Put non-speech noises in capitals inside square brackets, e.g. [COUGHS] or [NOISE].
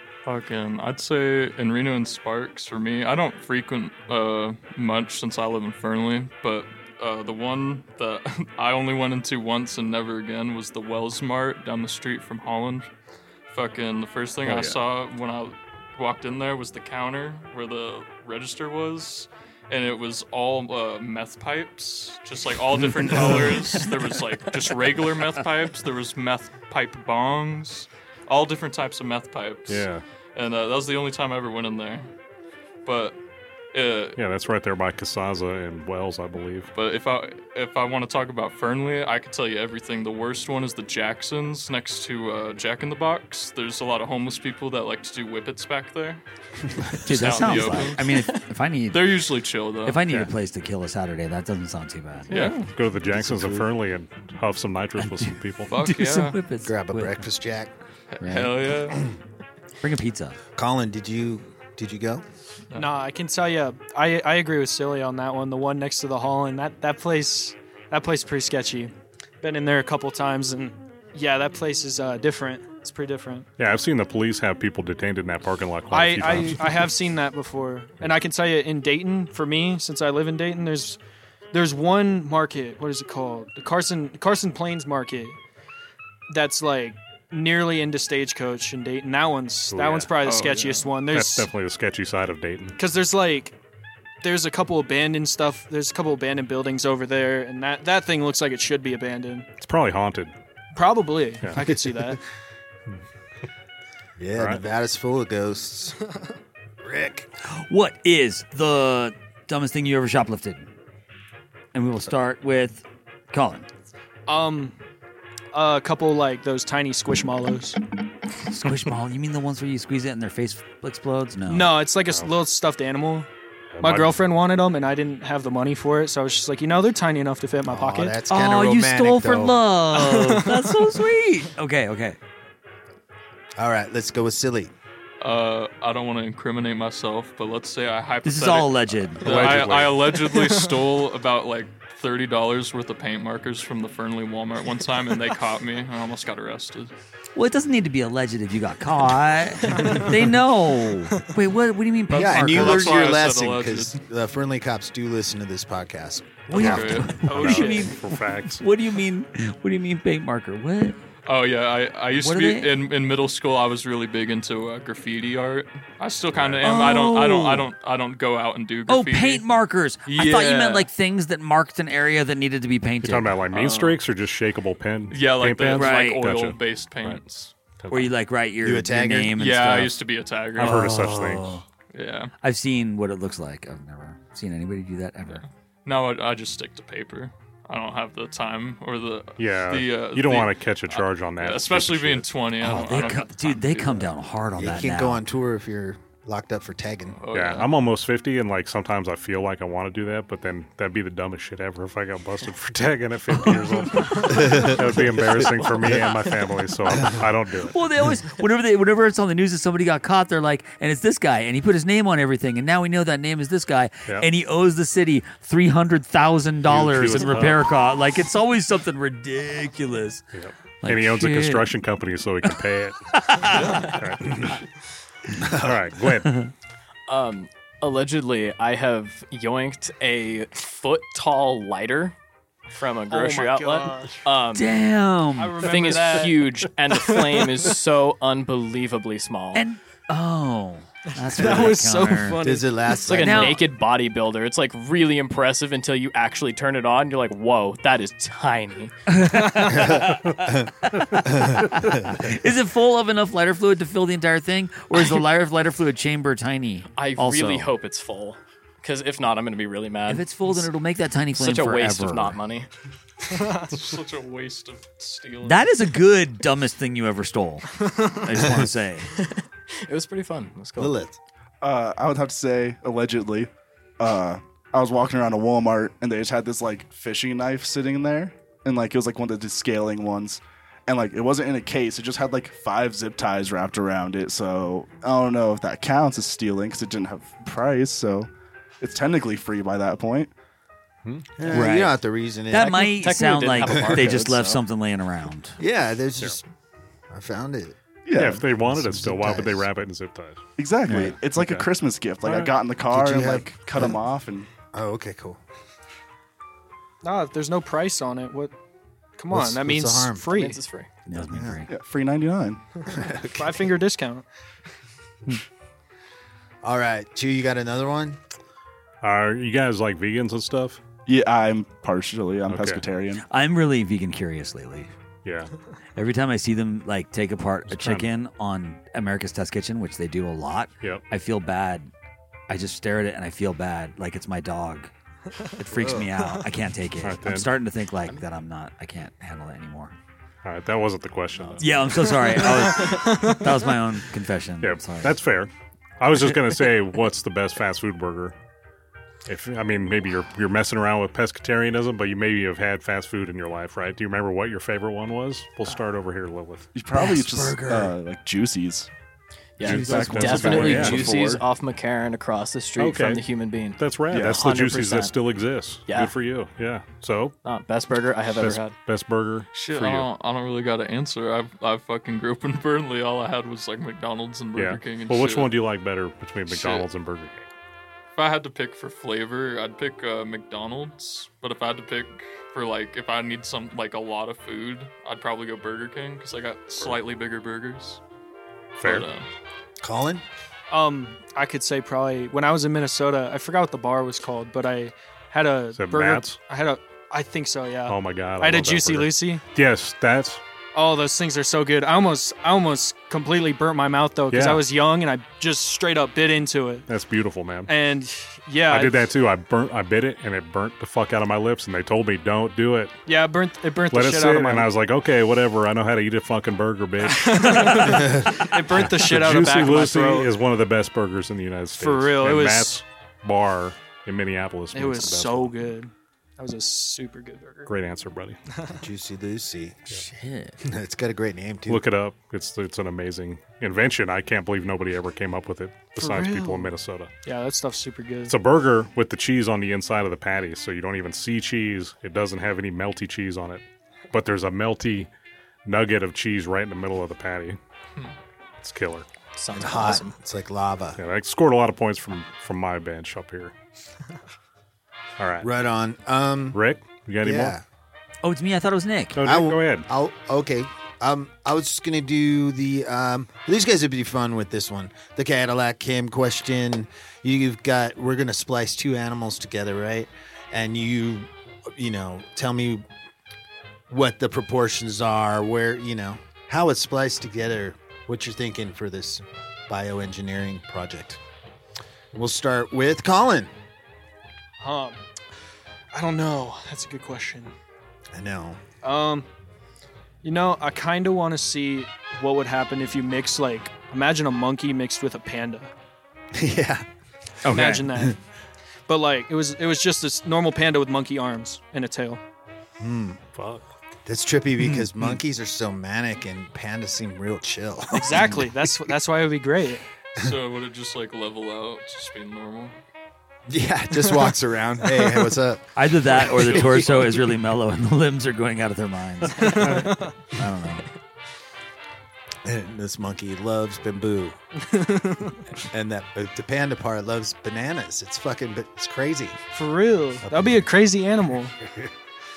Fucking, I'd say in Reno and Sparks for me. I don't frequent uh, much since I live in Fernley, but uh, the one that [LAUGHS] I only went into once and never again was the Wells Mart down the street from Holland. Fucking, the first thing Oh, I yeah. saw when I walked in there was the counter where the register was. And it was all uh, meth pipes, just like all [LAUGHS] different colors. There was like just regular meth pipes. There was meth pipe bongs, all different types of meth pipes Yeah. and uh, that was the only time I ever went in there. But uh, Yeah, that's right there by Casaza and Wells, I believe. but if I if I want to talk about Fernley, I could tell you everything. The worst one is the Jacksons next to uh, Jack in the Box. There's a lot of homeless people that like to do whippets back there. Dude, Just out that in sounds the open. like. I mean, if, if I need, They're usually chill though. if I need a place to kill a Saturday, that doesn't sound too bad. Yeah. Go to the Jacksons of Fernley and huff some nitrous with some [LAUGHS] people. Fuck [LAUGHS] Do some yeah. whippets. Grab a Whip- breakfast, Jack. right? Hell yeah. Bring a pizza. Colin, did you did you go? [COUGHS] No, I can tell you, I I agree with Silly on that one. The one next to the hall, and that that place, that place pretty sketchy. Been in there a couple times, and yeah, that place is uh, different. It's pretty different. Yeah, I've seen the police have people detained in that parking lot quite a I, few I, times. I have seen that before, and I can tell you in Dayton, for me, since I live in Dayton, there's there's one market. What is it called? The Carson Carson Plains Market. That's like nearly into Stagecoach in Dayton. That one's Oh, that yeah. one's probably the Oh, yeah. sketchiest one. That's There's definitely the sketchy side of Dayton. because there's like there's a couple abandoned stuff. There's a couple abandoned buildings over there, and that that thing looks like it should be abandoned. It's probably haunted. Probably, Yeah. I could see [LAUGHS] that. Yeah, Right. Nevada's full of ghosts. [LAUGHS] Rick, What is the dumbest thing you ever shoplifted? And we will start with Colin. Um, a couple like those tiny squishmallows. Squishmallow. you mean the ones where you squeeze it and their face explodes? No. No, it's like a s- little stuffed animal. My, girlfriend wanted them, and I didn't have the money for it, so I was just like, you know, they're tiny enough to fit in my oh, pocket. that's kind of Oh, you stole for though. love. [LAUGHS] That's so sweet. Okay, okay. All right, let's go with silly. Uh, I don't want to incriminate myself, but let's say I hypothetically This is all alleged. I, I allegedly stole about like thirty dollars worth of paint markers from the Fernley Walmart one time, and they caught me. I almost got arrested. Well, it doesn't need to be alleged if you got caught. they know. Wait, what? What do you mean? paint Yeah, and you Parker. markers? That's why learned I your said lesson alleged. because the Fernley cops do listen to this podcast. What do you, Okay. [LAUGHS] what do I you know, mean? uh, [LAUGHS] For facts. What do you mean? What do you mean paint marker? What? Oh yeah, I, I used What to are be they- in, in middle school. I was really big into uh, graffiti art. I still kind of am. I don't I don't I Oh. don't I don't go out and do Oh, graffiti. paint markers. I thought you Yeah. meant like things that marked an area that needed to be painted. You're talking about like mean streaks or just shakeable pen? Uh, Yeah, like paint the pens? like Gotcha. oil based paints. Where you like write your, You a your tagger? name and Yeah, I stuff. used to be a tagger. I've heard of such things. Oh. Yeah. I've seen what it looks like. I've never seen anybody do that ever. No, I, I just stick to paper. I don't have the time or the Yeah, The, uh, you don't the- wanna catch a charge on that especially being twenty. I Oh, don't, I they don't come, dude, they come down hard on You that can't now. go on tour if you're locked up for tagging. Oh, yeah, I'm almost 50, and like sometimes I feel like I want to do that, but then that'd be the dumbest shit ever if I got busted [LAUGHS] for tagging at 50 years old. that would be embarrassing for me and my family, so I don't do it. Well, [LAUGHS] they always whenever they whenever it's on the news that somebody got caught, they're like, and it's this guy, and he put his name on everything, and now we know that name is this guy, Yeah. and he owes the city three hundred thousand dollars Huge in [LAUGHS] was repair up. cost. Like it's always something ridiculous. Like, and he owns a shit. construction company, so he can pay [LAUGHS] it. All right, Glenn. Um, allegedly, I have yoinked a foot tall lighter from a grocery my outlet. Um, Damn. I the remember thing is that. huge, and the flame is so unbelievably small. And oh, that's That really was so counter. funny. Does it last It's like a Now- naked bodybuilder. It's like really impressive until you actually turn it on. You're like, whoa, that is tiny. is it full of enough lighter fluid to fill the entire thing, or is the lighter lighter fluid chamber tiny? I also? really hope it's full. Because if not, I'm going to be really mad. If it's full, then it'll make that tiny flame Such a waste forever. of not money. [LAUGHS] It's [LAUGHS] such a waste of stealing. That is a good dumbest thing you ever stole. I just want [LAUGHS] to say. It was pretty fun. Let's go. Uh, I would have to say, allegedly, uh, I was walking around a Walmart and they just had this like fishing knife sitting there, and like it was like one of the scaling ones, and like it wasn't in a case; it just had like five zip ties wrapped around it. So I don't know if that counts as stealing because it didn't have price, so it's technically free by that point. Yeah, you Right. don't have to reason it. That Techni- might technically sound didn't like have a they barcode, just left so. something laying around. Yeah, there's just I found it. Yeah, if they wanted it still, why would they wrap it in zip ties? Exactly, Right. it's like Okay. a Christmas gift. Like I Alright. got in the car Did you and have- like cut them off, and oh, okay, cool. Nah, if there's no price on it, what? Come on, What's- that what's means the harm? free. That means it's free. yeah, free ninety nine. Five finger discount. All right, two. You got another one? Are you guys like vegans and stuff? Yeah, I'm partially. I'm Okay. pescatarian. I'm really vegan curious lately. Yeah. Every time I see them like take apart a chicken on America's Test Kitchen, which they do a lot, Yep. I feel bad. I just stare at it and I feel bad, like it's my dog. It freaks me out. I can't take it. Alright, I'm then. starting to think like that. I'm not. I can't handle it anymore. All right, that wasn't the question. Yeah, I'm so sorry. I was- that was my own confession. Yeah, I'm sorry. that's fair. I was just [LAUGHS] gonna say, what's the best fast food burger? If I mean, maybe you're you're messing around with pescatarianism, but you maybe have had fast food in your life, right? Do you remember what your favorite one was? We'll start over here, Lilith. You probably just uh, like juicies. Yeah, Juices that's back definitely before- Juicy's before. off McCarran across the street Okay. from the human being. That's right. That's the juicies that still exists. Yeah. Good for you. Yeah. So Uh, best burger I have best, ever had. Best burger Shit, um, for I you. don't, I don't really got an answer. I I fucking grew up in Burnley. All I had was like McDonald's and Burger yeah. King. And well, which shit. one do you like better between McDonald's and Burger King? If I had to pick for flavor, I'd pick uh, McDonald's. But if I had to pick for like, if I need some like a lot of food, I'd probably go Burger King because I got slightly bigger burgers. Fair. But, uh, Colin? Um, I could say probably when I was in Minnesota, I forgot what the bar was called, but I had a Is it burger. Matt's? I had a. I think so. Yeah. Oh my god! I had a love that Juicy burger. Lucy. Yes, that's Oh, those things are so good. I almost, I almost completely burnt my mouth though because Yeah. I was young and I just straight up bit into it. that's beautiful, man. And yeah, I did that too. I burnt, I bit it, and it burnt the fuck out of my lips. And they told me, "Don't do it. Yeah, it burnt. It burnt Let the it shit sit." out of my. and I was like, "Okay, whatever. I know how to eat a fucking [LAUGHS] burger, bitch." it [LAUGHS] burnt the shit out of the Juicy back of my Lucy throat. is one of the best burgers in the United States. real, it And was- Matt's bar in Minneapolis. It makes was the best so good. That was a super good burger. Great answer, [LAUGHS] buddy. Juicy Lucy. Shit. [LAUGHS] it's got a great name too. Look it up. It's it's an amazing invention. I can't believe nobody ever came up with it besides people real. in Minnesota. Yeah, that stuff's super good. It's a burger with the cheese on the inside of the patty, so you don't even see cheese. It doesn't have any melty cheese on it, but there's a melty nugget of cheese right in the middle of the patty. Hmm. It's killer. Sounds hot. It's like lava. Yeah, I scored a lot of points from from my bench up [LAUGHS] here. All right, right on. Um, Rick, you got any yeah. more? Oh, it's me. I thought it was [LAUGHS] Nick. No, Nick, go ahead. I'll, okay. Um, I was just gonna do the. Um, these guys would be fun with this one. The Cadillac Kim question. You've got. We're gonna splice two animals together, right? And you, you know, tell me what the proportions are, where you know how it's spliced together. What you're thinking for this bioengineering project? We'll start with Colin. Um, I don't know. That's a good question. I know. Um, you know, I kind of want to see what would happen if you mix like imagine a monkey mixed with a panda. [LAUGHS] yeah. Okay. [LAUGHS] Imagine that. but like it was it was just this normal panda with monkey arms and a tail. Hmm. Fuck. That's trippy Mm-hmm. because Mm, mm. monkeys are so manic and pandas seem [LAUGHS] real chill. [LAUGHS] Exactly. that's that's why it would be great. so would it just like level out, just being normal? yeah, just [LAUGHS] walks around. Hey, hey, what's up? Either that or the torso is really mellow and the limbs are going out of their minds. I don't know. And this monkey loves bamboo, [LAUGHS] and that but the panda part loves bananas. It's fucking, but it's crazy. For real. That'd be a crazy animal.